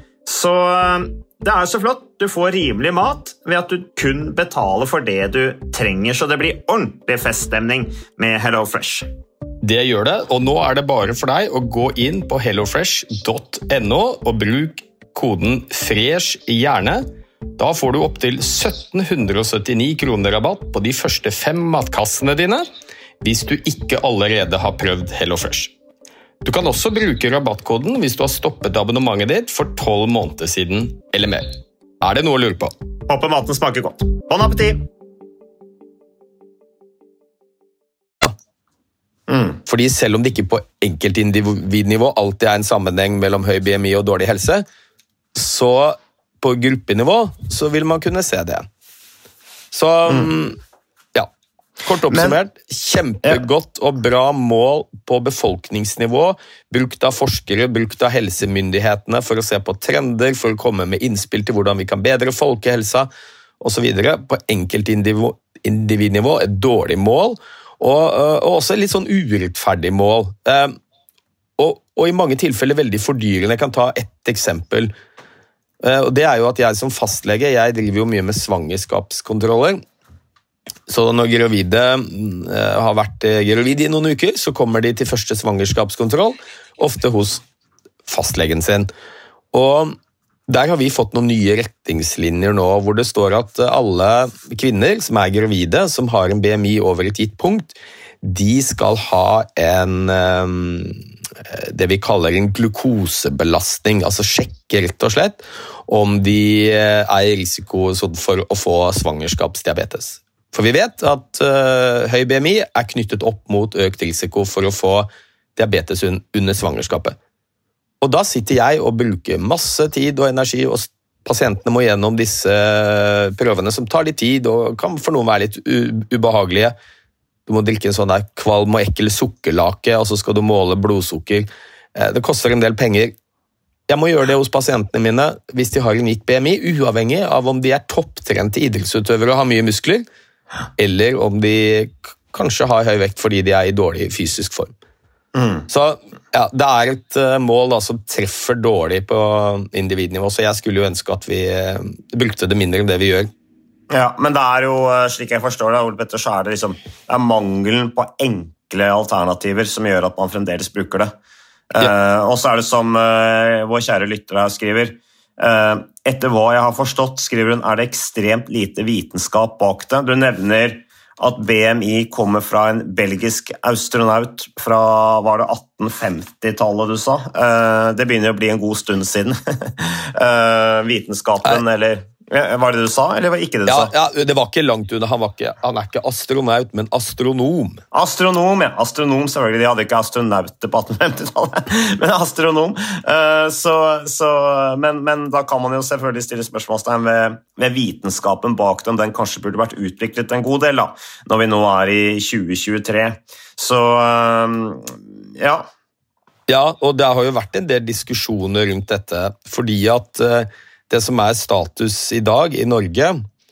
Så det er så flott. Du får rimelig mat ved at du kun betaler for det du trenger, så det blir ordentlig feststemning med Hello Fresh. Det gjør det, og nå er det bare for deg å gå inn på hellofresh.no og bruk koden FRESH hjerne. Da får du opptil 1779 kroner rabatt på de første fem matkassene dine hvis du ikke allerede har prøvd HelloFresh. Du kan også bruke rabattkoden hvis du har stoppet abonnementet ditt for tolv måneder siden eller mer. Er det noe å lure på? Håper maten smaker godt. Bon appétit! Fordi selv om det ikke på enkeltindividnivå alltid er en sammenheng mellom høy BMI og dårlig helse, så på gruppenivå så vil man kunne se det. Så ja. Kort oppsummert, kjempegodt og bra mål på befolkningsnivå, brukt av forskere, brukt av helsemyndighetene for å se på trender, for å komme med innspill til hvordan vi kan bedre folkehelsa osv. På enkeltindividnivå et dårlig mål, og, øh, og også et litt sånn urettferdig mål. Eh, og, og i mange tilfeller veldig fordyrende. Jeg kan ta ett eksempel. Eh, og det er jo at Jeg som fastlege jeg driver jo mye med svangerskapskontroller. Så når gravide eh, har vært eh, gravid i noen uker, så kommer de til første svangerskapskontroll, ofte hos fastlegen sin. Og der har vi fått noen nye retningslinjer nå, hvor det står at alle kvinner som er gravide, som har en BMI over et gitt punkt, de skal ha en eh, det vi kaller en glukosebelastning, altså sjekke rett og slett om de er i risiko for å få svangerskapsdiabetes. For vi vet at uh, høy BMI er knyttet opp mot økt risiko for å få diabetes under svangerskapet. Og da sitter jeg og bruker masse tid og energi, og pasientene må gjennom disse prøvene som tar litt tid og kan for noen være litt ubehagelige. Du må drikke en sånn der kvalm og ekkel sukkerlake, og så skal du måle blodsukker. Eh, det koster en del penger. Jeg må gjøre det hos pasientene mine hvis de har en gitt BMI, uavhengig av om de er topptrente idrettsutøvere og har mye muskler, eller om de kanskje har høy vekt fordi de er i dårlig fysisk form. Mm. Så ja, det er et uh, mål da, som treffer dårlig på individnivå, så jeg skulle jo ønske at vi uh, brukte det mindre enn det vi gjør. Ja, Men det er jo, uh, slik jeg forstår det, Ole Petter, så er det liksom det er mangelen på enkle alternativer som gjør at man fremdeles bruker det. Ja. og så er det som vår kjære lytter her skriver Etter hva jeg har forstått, skriver hun, er det ekstremt lite vitenskap bak det. Du nevner at BMI kommer fra en belgisk astronaut fra var det 1850-tallet, du sa. Eh, det begynner å bli en god stund siden. Eh, vitenskapen, eller var det det du sa, eller var det ikke det du ja, sa? Ja, Det var ikke langt unna. Han, han, er ikke astronaut, men astronom. Astronom, ja. Astronom, selvfølgelig. De hadde ikke astronauter på 1850-tallet, men astronom. Uh, så, så, men, men, da kan man jo selvfølgelig stille spørsmålstegn ved, ved, vitenskapen bak dem. Den kanskje burde vært utviklet en god del, da, når vi nå er i 2023. Så uh, ja. Ja, og det har jo vært en del diskusjoner rundt dette, fordi at uh, det som er status i dag i Norge